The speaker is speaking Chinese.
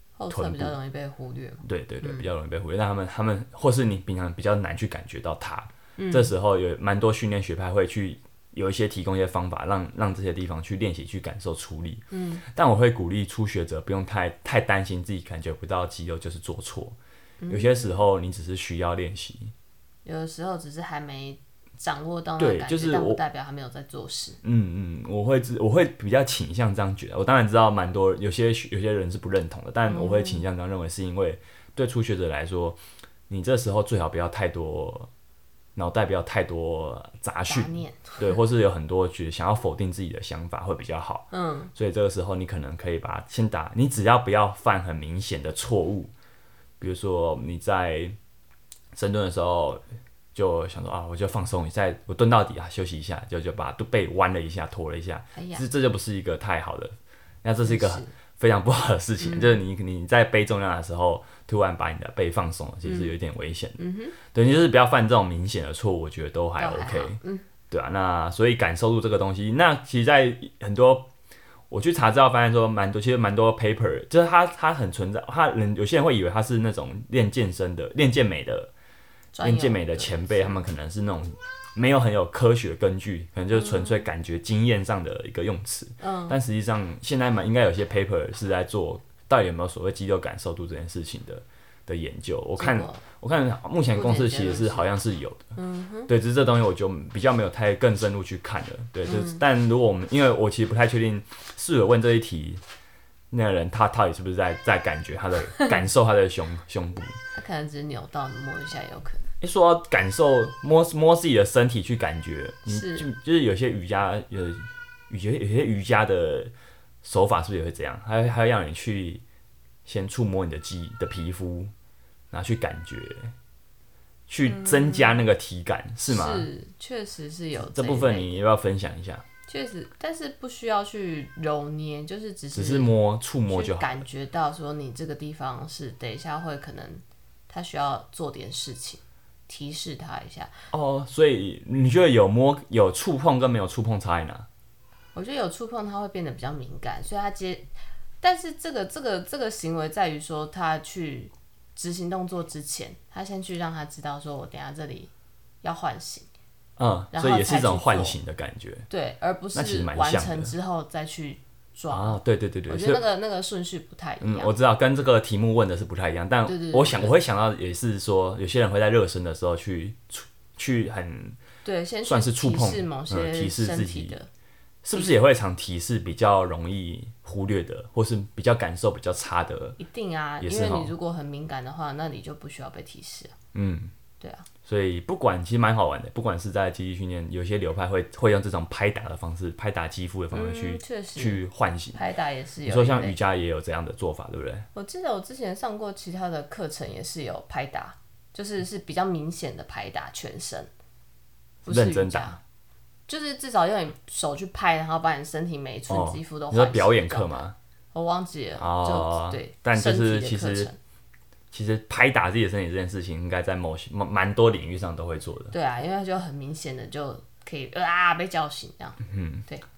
后侧臀比较容易被忽略嘛，对对对，比较容易被忽略。但他们他们或是你平常比较难去感觉到它，这时候有蛮多训练学派会去有一些提供一些方法，让让这些地方去练习去感受出力。嗯，但我会鼓励初学者不用太太担心自己感觉不到肌肉就是做错，有些时候你只是需要练习。有的时候只是还没掌握到那对个感就觉，是但不我代表他没有在做事。嗯嗯，我会知我会比较倾向这样觉得。我当然知道蛮多有些有些人是不认同的，但我会嗯倾向这样认为，是因为对初学者来说，你这时候最好不要太多脑袋不要太多杂杂讯，念对，或是有很多觉得想要否定自己的想法会比较好。嗯，所以这个时候你可能可以把先打，你只要不要犯很明显的错误，比如说你在深蹲的时候就想说啊，我就放松一下，我蹲到底啊，休息一下，就就把肚背弯了一下，驼了一下，哎呀，这这就不是一个太好的，那这是一个是非常不好的事情，就是你你在背重量的时候，突然把你的背放松了，其实有一点危险。嗯哼，对，你就是不要犯这种明显的错误，我觉得都还都还 OK 好。嗯，对啊，那所以感受度这个东西，那其实，在很多我去查资料发现说，蛮多其实蛮多 paper，就是它它很存在，它人有些人会以为它是那种练健身的、练健美的、专练业健美的前辈，他们可能是那种没有很有科学根据，可能就是纯粹感觉经验上的一个用词。嗯，但实际上现在蛮应该有些 paper 是在做到底有没有所谓肌肉感受度这件事情的的研究。我我看我看目前公司其实是好像是有的，对，只是这东西我就比较没有太更深入去看了，对，就是、但如果我们因为我其实不太确定室友问这一题。那个人他到底是不是在在感觉他的感受他的胸胸部？他可能只是扭到摸一下也有可能，诶说到感受摸摸自己的身体去感觉，你是就就是有些瑜伽有有些有些瑜伽的手法是不是也会这样？还还要让你去先触摸你的肌的皮肤，然后去感觉，去增加那个体感，是吗？嗯是，确实是有这一部分类你要不要分享一下？确实，但是不需要去揉捏，就是只只是摸触摸去就好，感觉到说你这个地方是等一下会可能他需要做点事情，提示他一下。哦，所以你觉得有摸有触碰跟没有触碰差异哪？我觉得有触碰他会变得比较敏感，所以他接，但是这个这个这个行为在于说他去执行动作之前，他先去让他知道说我等一下这里要唤醒，嗯，然后所以也是一才种去唤做醒的感觉对，而不那其实是蛮完像成的之后再去抓。啊，对对对对，我觉所以得那个那个顺序不太一嗯，样。我知道跟这个题目问的是不太一样，但对对对我想对我会想到也是说，有些人会在热身的时候去触去很，对，先去算是触碰提示某嗯些提示身自体己的，是不是也会常提示比较容易忽略的，或是比较感受比较差的，一定啊，也因是为齁你如果很敏感的话，那你就不需要被提示啊。嗯，对啊，所以不管其实蛮好玩的，不管是在肌力训练，有些流派会会用这种拍打的方式，拍打肌肤的方式去、嗯，确实，去唤醒。拍打也是你有一类。说像瑜伽也有这样的做法，对不对？我记得我之前上过其他的课程，也是有拍打，就是是比较明显的拍打全身，不是认真瑜伽打，就是至少用你手去拍，然后把你身体每一寸哦肌肤都、你说表演课？吗？我忘记了，哦就对，但就是身体其的实课程其实拍打自己的身体这件事情，应该在某些蛮蛮多领域上都会做的。对啊，因为就很明显的就可以呃啊被叫醒 这样。